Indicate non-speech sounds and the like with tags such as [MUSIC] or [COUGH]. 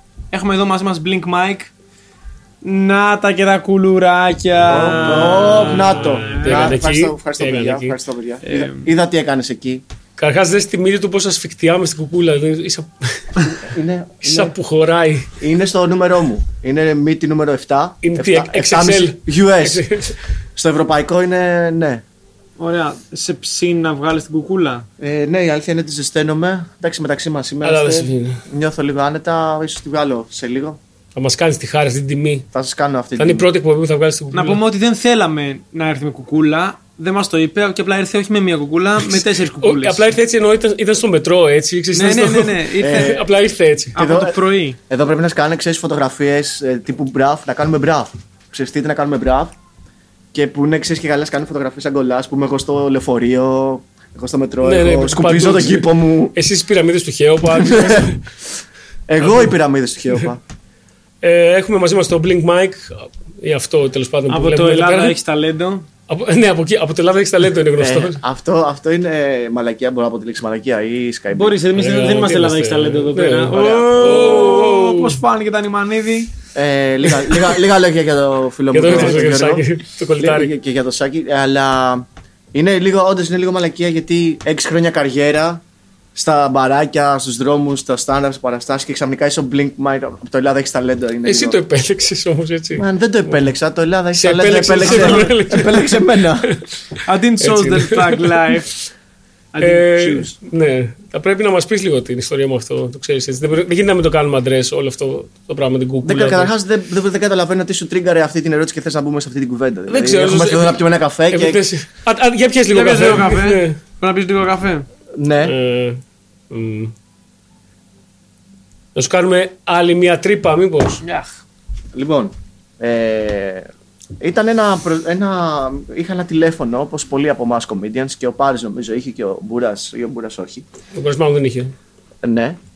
Έχουμε εδώ μαζί μας Blink Mike. Να τα και τα κουλουράκια. Ωπ, να το. Τι έκανε εκεί, Ευχαριστώ, ευχαριστώ, τι έκανε παιδιά. εκεί. Ε, Ευχαριστώ, παιδιά. Είδα- Είδα τι έκανε εκεί. Καταρχά, δε στη μύτη του πώ ασφικτιάμε στην κουκούλα. δηλαδή, Είσαι Είναι, είσαι Ναι. είναι, που χωράει. είναι στο νούμερό μου. Είναι μύτη νούμερο 7. Είναι τι, Εφτά- XXL. εφτάμιση US. στο ευρωπαϊκό είναι ναι. Ωραία. Σε ψήν να βγάλεις την κουκούλα. Ε, ναι, η αλήθεια είναι ότι ζεσταίνομαι. Εντάξει, μεταξύ μα σήμερα. Αλλά δεν είστε- συμβαίνει. Νιώθω λίγο άνετα. ίσως τη βγάλω σε λίγο. Θα μα κάνει τη χάρη, αυτή την τιμή. Θα σα κάνω αυτή Θα είναι η πρώτη εκπομπή που θα βγάλει στην κουκούλα. Να πούμε ότι δεν θέλαμε να έρθει με κουκούλα. Δεν μα το είπε και απλά ήρθε όχι με μία κουκούλα, με τέσσερι κουκούλε. Ο- Απλά ήρθε έτσι ενώ ήταν, ήταν στο μετρό έτσι. ξέρεις, Ναι, ναι, ήταν ναι, στο- Ε, ναι. Ήρθε Απλά ήρθε έτσι. από εδώ- το πρωί. Εδώ πρέπει να σκάνε, ξέρει, φωτογραφίε τύπου μπραφ, να κάνουμε μπραφ. Ψευτείτε να κάνουμε μπραφ. Και που είναι, ξέρει, και καλά κάνουν φωτογραφίε αγκολά που είμαι εγώ στο λεωφορείο, εγώ στο μετρό, Ναι, ναι, εγώ ναι, σκουπίζω τον παντού. κήπο μου. Εσύ τι πυραμίδε του Χέοπα. Ναι. Εγώ οι πυραμίδε του Χέοπα. ε, έχουμε μαζί μα τον Blink Mike. Ή αυτό τέλο πάντων. που Από το βλέπουμε εδώ Ελλάδα πέρα. έχει ταλέντο. Από, ναι, από, εκεί, από το Ελλάδα έχει ταλέντο είναι γνωστό. Ε, αυτό, αυτό είναι μαλακία, μπορώ να πω τη λέξη μαλακία ή Skype. Μπορεί, εμεί Ωραία, δεν Ε, είμαστε τι Ελλάδα είμαστε, έχει ταλέντο εδώ ναι, πέρα. ωραία. Ω, Πώ φάνηκε τα νημανίδη. Ε, [LAUGHS] λίγα, λίγα, λίγα λόγια για το φίλο μου. Για το τον ήρθε το Γιώργο. Σάκη, το Λίγο κολλητάρι. Και για το Σάκη, αλλά είναι λίγο, όντως είναι λίγο μαλακία γιατί 6 χρόνια καριέρα στα μπαράκια, στους δρόμους, στα stand-up, στις παραστάσεις και ξαφνικά είσαι ο Blink Mike από το Ελλάδα έχει ταλέντο. ε, Είναι Εσύ λίγο. το επέλεξε όμω έτσι. Man, δεν το επέλεξα, το Ελλάδα έχει Σε ταλέντο. επέλεξε, Επέλεξε, σε επέλεξε. επέλεξε [LAUGHS] εμένα. I didn't Έτσι choose είναι. the flag life. I didn't Ε, choose. ναι, θα πρέπει να μα πει λίγο την ιστορία μου αυτό. Το ξέρεις, έτσι. Δεν, πρέ- δεν γίνεται να μην το κάνουμε αντρέ όλο αυτό το πράγμα την δεν, κούκουλα. Καταρχά, δεν, δεν, δεν καταλαβαίνω τι σου τρίγκαρε αυτή την ερώτηση και θε να μπούμε σε αυτή την κουβέντα. Δεν ξέρω, Έχουμε ίσως- έρθει εδώ να πιούμε ένα καφέ Ε, και. ε, α- α, Για πιες λίγο Για πες λίγο καφέ. καφέ. Πρέπει Ναι. να πει λίγο καφέ. Ναι. Ε, μ. Να σου κάνουμε άλλη μια τρύπα, μήπω. Γιαχ. Λοιπόν, ε, ήταν ένα, προ- ένα, είχα ένα τηλέφωνο όπως πολλοί από εμάς comedians και ο Πάρης νομίζω είχε και ο Μπούρας ή ο Μπούρας όχι. Το κορισμά δεν είχε. Ναι.